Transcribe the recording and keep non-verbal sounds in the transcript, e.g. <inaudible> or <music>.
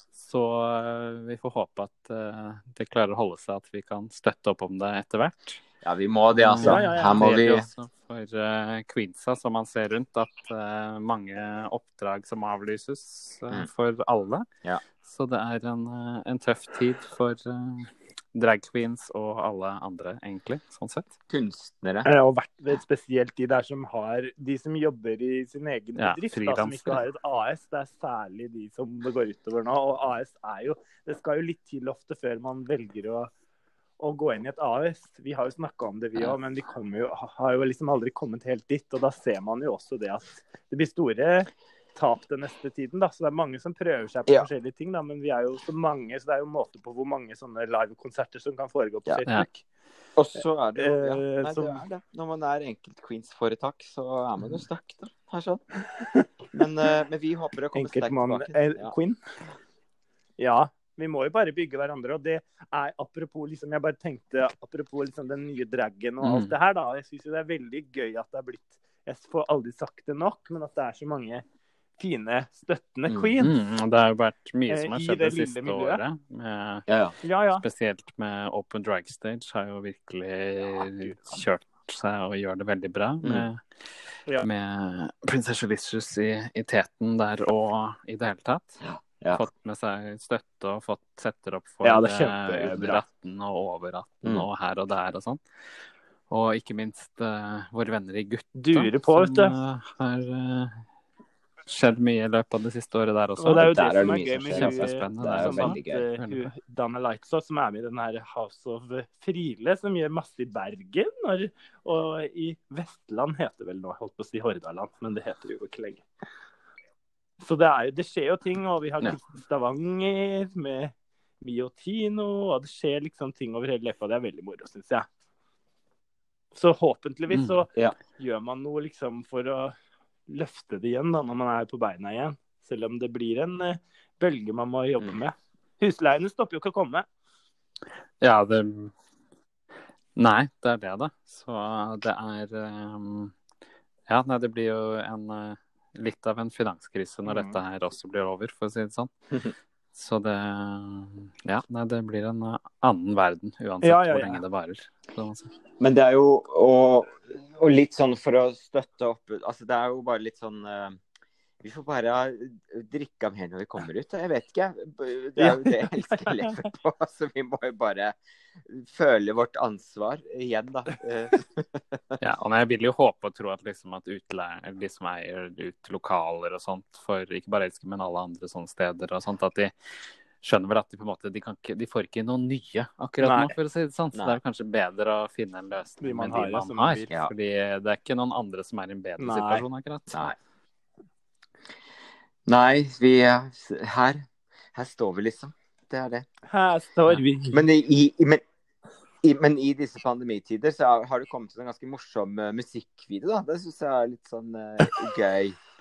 Så uh, vi får håpe at eh, det klarer å holde seg, at vi kan støtte opp om det etter hvert. Ja, vi må det, altså. Ja, ja, ja. Her må vi for eh, Queensa, som man ser rundt, at uh, mange oppdrag som avlyses uh, Mm. for alle. Ja. Så det er en, en tøff tid for uh, drag queens og alle andre, egentlig, sånn sett. kunstnere. Og vært spesielt de der som har De som jobber i sin egen Ja, bedrift, da, som ikke har et AS. Det er særlig de som det går utover nå. Og AS er jo Det skal jo litt til ofte før man velger å, å gå inn i et AS. Vi har jo snakka om det, vi òg, men vi jo, har jo liksom aldri kommet helt dit. Og da ser man jo også det at det blir store tap den neste tiden. da, så Det er mange som prøver seg på Ja. forskjellige ting, da, men vi er jo så mange, så det er jo måte på hvor mange sånne livekonserter som kan foregå på Ja. Facebook. Og så er det jo ja, Eh, nei, det er det. Når man er enkeltqueens-foretak, så er man jo stuck, da. Her sånn. <laughs> Men, eh, men vi håper å komme sterkt Enkeltmann-queen? eh, Ja. Ja, vi må jo bare bygge hverandre. Og det er apropos liksom, Jeg bare tenkte apropos liksom, den nye dragen og Mm. alt det her, da. Jeg syns jo det er veldig gøy at det er blitt Jeg får aldri sagt det nok, men at det er så mange fine, støttende Mm. queens. Mm, det har jo vært mye Eh, som har i skjedd det det siste miljøet. året. Med, Ja, ja. Ja, ja. spesielt med Open Drag Stage har jo virkelig kjørt seg og gjør det veldig bra. Med, Ja. med Princess Alicious i, i teten der og i det hele tatt. Ja. Fått med seg støtte og fått setter opp for Ja, det eh, under 18 og over 18 Mm. og her og der og sånn. Og ikke minst uh, våre venner i Gutta, Durer på, vet du. som eh, har uh, skjedd mye i løpet av det siste året der også. Og det er jo Der det er som er, er gøy med hun-. Det er at, hun- Dana Lightsaw, som er med i den her House of Friele, som gjør masse i Bergen. Og, og i Vestland heter vel nå, holdt på å si Hordaland, men det heter jo ikke lenger. Så det, er, det skjer jo ting, og vi har Ja. Stavanger med Miotino, og det skjer liksom ting over hele løypa. Det er veldig moro, syns jeg. Så håpentligvis Mm, ja. gjør man noe liksom for å løfte det igjen da, når man er på beina igjen. Selv om det blir en uh, bølge man må jobbe Mm. med. Husleiene stopper jo ikke å komme. Ja, det Nei, det er det, da. Så det er um... Ja, nei, det blir jo en uh, litt av en finanskrise når Mhm. dette her også blir over, for å si det sånn. <laughs> Så det Ja, nei, det blir en uh, annen verden uansett Ja, ja, hvor lenge det varer. si. Men det er jo og, og litt sånn for å støtte opp Altså det er jo bare litt sånn eh, Vi får bare drikke av mer når vi kommer ut. Jeg vet ikke. Det er jo det jeg elsker å leve <laughs> på. Så vi må jo bare føle vårt ansvar igjen, da. Eh, Ja, og jeg vil jo håpe og tro at, liksom at utleier, de som eier ut lokaler og sånt, for ikke bare Elsker, men alle andre sånne steder og sånt, at de skjønner vel at de på en måte de, kan ikke, de får ikke noen nye akkurat Nei. nå, for å si det sånn. Så Nei. det er kanskje bedre å finne en løsning med de man har. Ja. Fordi det er ikke noen andre som er i en bedre Nei. situasjon akkurat. Nei. Nei, vi er her. Her står vi, liksom. det er det. Her står vi. Men i, men, i, men i disse pandemitider så har- det kommet en ganske morsom eh, musikkvideo. da. Det syns jeg er litt sånn uh, gøy.